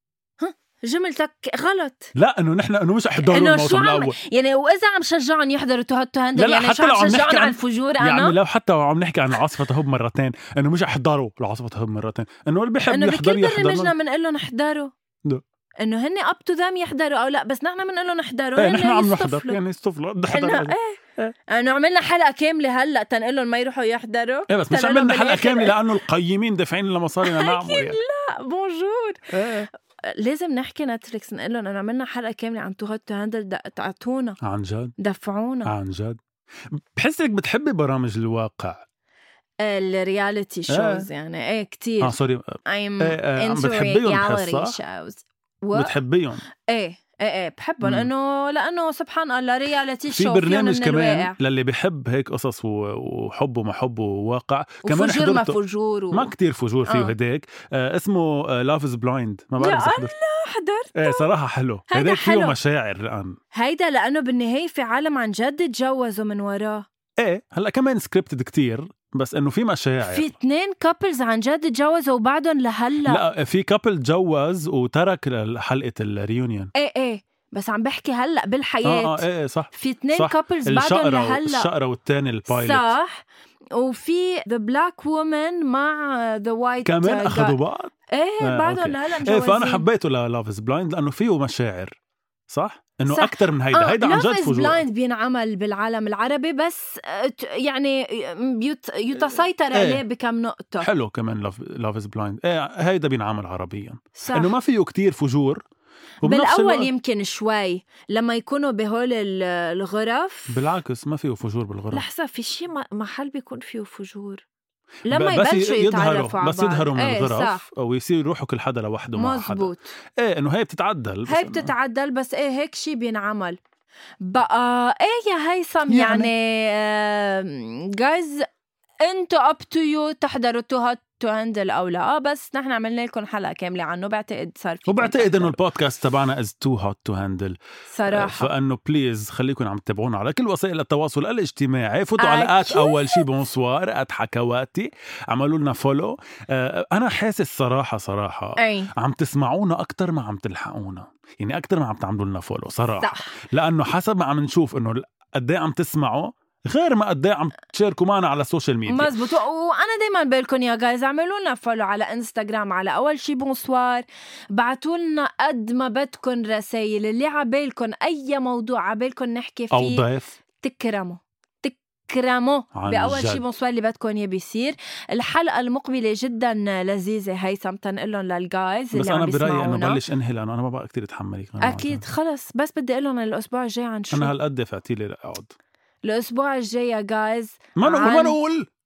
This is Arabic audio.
ها جملتك غلط لا إنه نحن إنه مش احضروا إنه شو الموسم عم- الأول يعني واذا عم شجعهم يحضروا تو هات لا هندل لا، يعني حتى شو لو عم عم نحكي شجعهم عن- يعني عن الفجور يا عمي انا لو حتى لو عم نحكي عن عاصفة هوب مرتين إنه مش احضروا العاصفة هوب مرتين إنه اللي بيحب انه يحضر بكل برنامجنا يحضر بنقول لهم احضروا لا. انه هن اب تو ذم يحضروا او لا بس نحن بنقول لهم احضروا إيه هن نحن عم نحضر يستفلوا. يعني استفلوا انه نحضر إيه. ايه انه عملنا حلقه كامله هلا تنقول لهم ما يروحوا يحضروا ايه بس مش تنقلهم عملنا حلقه بالآخر. كامله لانه القيمين دافعين لنا مصاري لنعمل يعني لا بونجور إيه. لازم نحكي نتفليكس نقول لهم انه عملنا حلقه كامله عن تو هوت تو هاندل دق- تعطونا عن جد دفعونا عن جد بحسك بتحبي برامج الواقع الرياليتي شوز يعني ايه كثير اه سوري I'm إيه، إيه، عم into بتحبيهم reality بحس، صح؟ shows و- بتحبيهم ايه ايه ايه بحبهم مم. انه لانه سبحان الله رياليتي شو في برنامج كمان للي بيحب هيك قصص و- وحب ومحب وواقع كمان وفجور ما حضرته فجور و... ما كتير فجور فيه آه. هداك آه اسمه لاف از بلايند ما يا بعرف إذا الله حضرت. آه، حضرت ايه صراحه حلو هيدا هداك فيه حلو. مشاعر الان هيدا لانه بالنهايه في عالم عن جد تجوزوا من وراه ايه هلا كمان سكريبتد كتير بس انه في مشاعر في اثنين كابلز عن جد تجوزوا وبعدهم لهلا لا في كابل تجوز وترك حلقه الريونيون ايه ايه بس عم بحكي هلا بالحياه اه اه ايه صح في اثنين صح. كابلز بعدهم الشقرة لهلا الشقرة والتاني البايلوت صح وفي ذا بلاك وومن مع ذا وايت كمان اخذوا بعض ايه آه، بعدهم أوكي. هلا مجوزين ايه فانا حبيته للاف از بلايند لانه فيه مشاعر صح؟ انه صح. آه، اكثر من هيدا هيدا عن جد فجوع بلايند بينعمل بالعالم العربي بس آه، ت- يعني يت... يتسيطر إيه. عليه بكم نقطة حلو كمان لاف از بلايند ايه هيدا بينعمل عربيا صح انه ما فيه كتير فجور وبنفس بالاول الوقت- يمكن شوي لما يكونوا بهول ال- الغرف بالعكس ما فيه فجور بالغرب لحظة في شي م- محل بيكون فيه فجور لما بس يبلشوا يتعرفوا على بس بعض. يظهروا من إيه، الغرف صح. ويصير يروحوا كل حدا لوحده مع حدا مزبوط ايه انه هي بتتعدل بس هي إنه- بتتعدل بس ايه هيك شي بينعمل بقى ايه يا هيثم يعني- يعني جايز انتوا اب تو يو تحضروا تو هات تو هاندل او لا بس نحن عملنا لكم حلقه كامله عنه بعتقد صار في وبعتقد انه البودكاست تبعنا از تو هوت تو هاندل صراحه فانه بليز خليكم عم تتابعونا على كل وسائل التواصل الاجتماعي فوتوا على ات أكيد. اول شي بونسوار ات حكواتي عملوا لنا فولو انا حاسس صراحه صراحه اي عم تسمعونا اكثر ما عم تلحقونا يعني اكثر ما عم تعملوا لنا فولو صراحه صح لانه حسب ما عم نشوف انه ال- قد إيه عم تسمعوا غير ما قد إيه عم تشاركوا معنا على السوشيال ميديا مزبوط و- وانا دايما بقولكم يا جايز اعملوا لنا فولو على انستغرام على اول شي بونسوار بعتوا لنا قد ما بدكم رسائل اللي عبالكم اي موضوع عبالكم نحكي فيه او ضيف تكرموا تكرموا عن باول جد. شيء بونسوار اللي بدكم اياه بيصير الحلقه المقبله جدا لذيذه هيثم تنقلهم للجايز بس اللي عم انا برايي انه بيسمعونا بلش انهي لانه انا ما بقى كثير اتحملك أنا اكيد معك. خلص بس بدي اقول لهم الاسبوع الجاي عن شو انا هالقد دفعتي لي اقعد الاسبوع الجاي يا جايز ما نقول ما عن- نقول